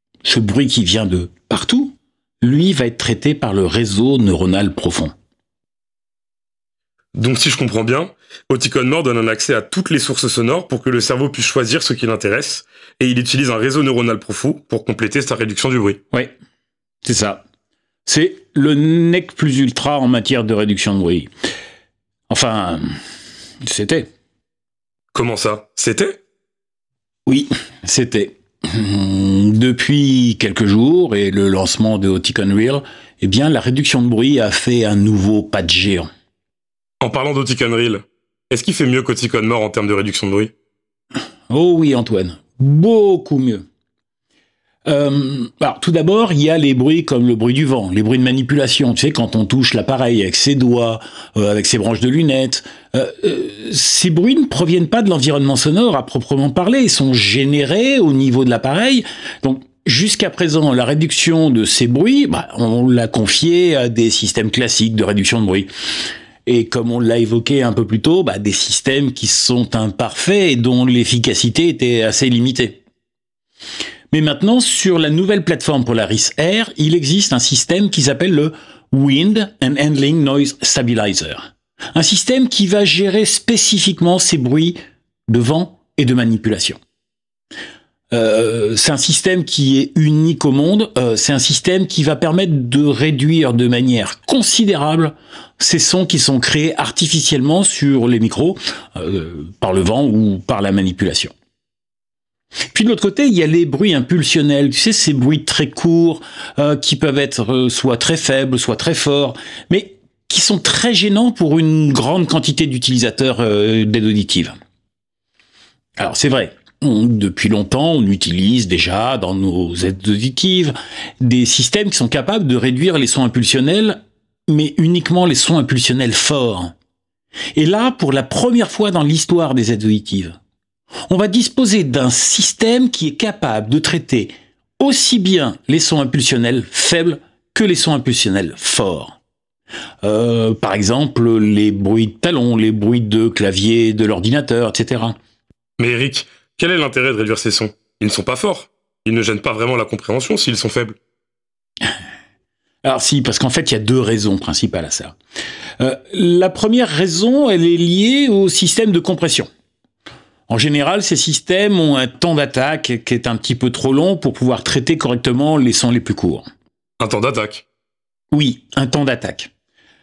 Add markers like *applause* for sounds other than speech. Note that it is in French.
ce bruit qui vient de partout, lui va être traité par le réseau neuronal profond. Donc si je comprends bien, Oticon More donne un accès à toutes les sources sonores pour que le cerveau puisse choisir ce qui l'intéresse, et il utilise un réseau neuronal profond pour compléter sa réduction du bruit. Oui, c'est ça. C'est le nec plus ultra en matière de réduction de bruit. Enfin, c'était. Comment ça? C'était? Oui, c'était. Depuis quelques jours et le lancement de Oticon Real, eh bien, la réduction de bruit a fait un nouveau pas de géant. En parlant d'Oticon Real, est-ce qu'il fait mieux qu'Oticon More en termes de réduction de bruit? Oh oui, Antoine, beaucoup mieux. Euh, alors, tout d'abord, il y a les bruits comme le bruit du vent, les bruits de manipulation. Tu sais, quand on touche l'appareil avec ses doigts, euh, avec ses branches de lunettes. Euh, ces bruits ne proviennent pas de l'environnement sonore à proprement parler. Ils sont générés au niveau de l'appareil. Donc, jusqu'à présent, la réduction de ces bruits, bah, on l'a confié à des systèmes classiques de réduction de bruit et comme on l'a évoqué un peu plus tôt, bah, des systèmes qui sont imparfaits et dont l'efficacité était assez limitée. Mais maintenant, sur la nouvelle plateforme Polaris Air, il existe un système qui s'appelle le Wind and Handling Noise Stabilizer. Un système qui va gérer spécifiquement ces bruits de vent et de manipulation. Euh, c'est un système qui est unique au monde. Euh, c'est un système qui va permettre de réduire de manière considérable ces sons qui sont créés artificiellement sur les micros euh, par le vent ou par la manipulation. Puis de l'autre côté, il y a les bruits impulsionnels. Tu sais, ces bruits très courts qui peuvent être soit très faibles, soit très forts, mais qui sont très gênants pour une grande quantité d'utilisateurs d'aide auditive. Alors c'est vrai, depuis longtemps, on utilise déjà dans nos aides auditives des systèmes qui sont capables de réduire les sons impulsionnels, mais uniquement les sons impulsionnels forts. Et là, pour la première fois dans l'histoire des aides auditives, on va disposer d'un système qui est capable de traiter aussi bien les sons impulsionnels faibles que les sons impulsionnels forts. Euh, par exemple, les bruits de talons, les bruits de clavier de l'ordinateur, etc. Mais Eric, quel est l'intérêt de réduire ces sons? Ils ne sont pas forts. Ils ne gênent pas vraiment la compréhension s'ils sont faibles. *laughs* Alors si, parce qu'en fait, il y a deux raisons principales à ça. Euh, la première raison, elle est liée au système de compression. En général, ces systèmes ont un temps d'attaque qui est un petit peu trop long pour pouvoir traiter correctement les sons les plus courts. Un temps d'attaque Oui, un temps d'attaque.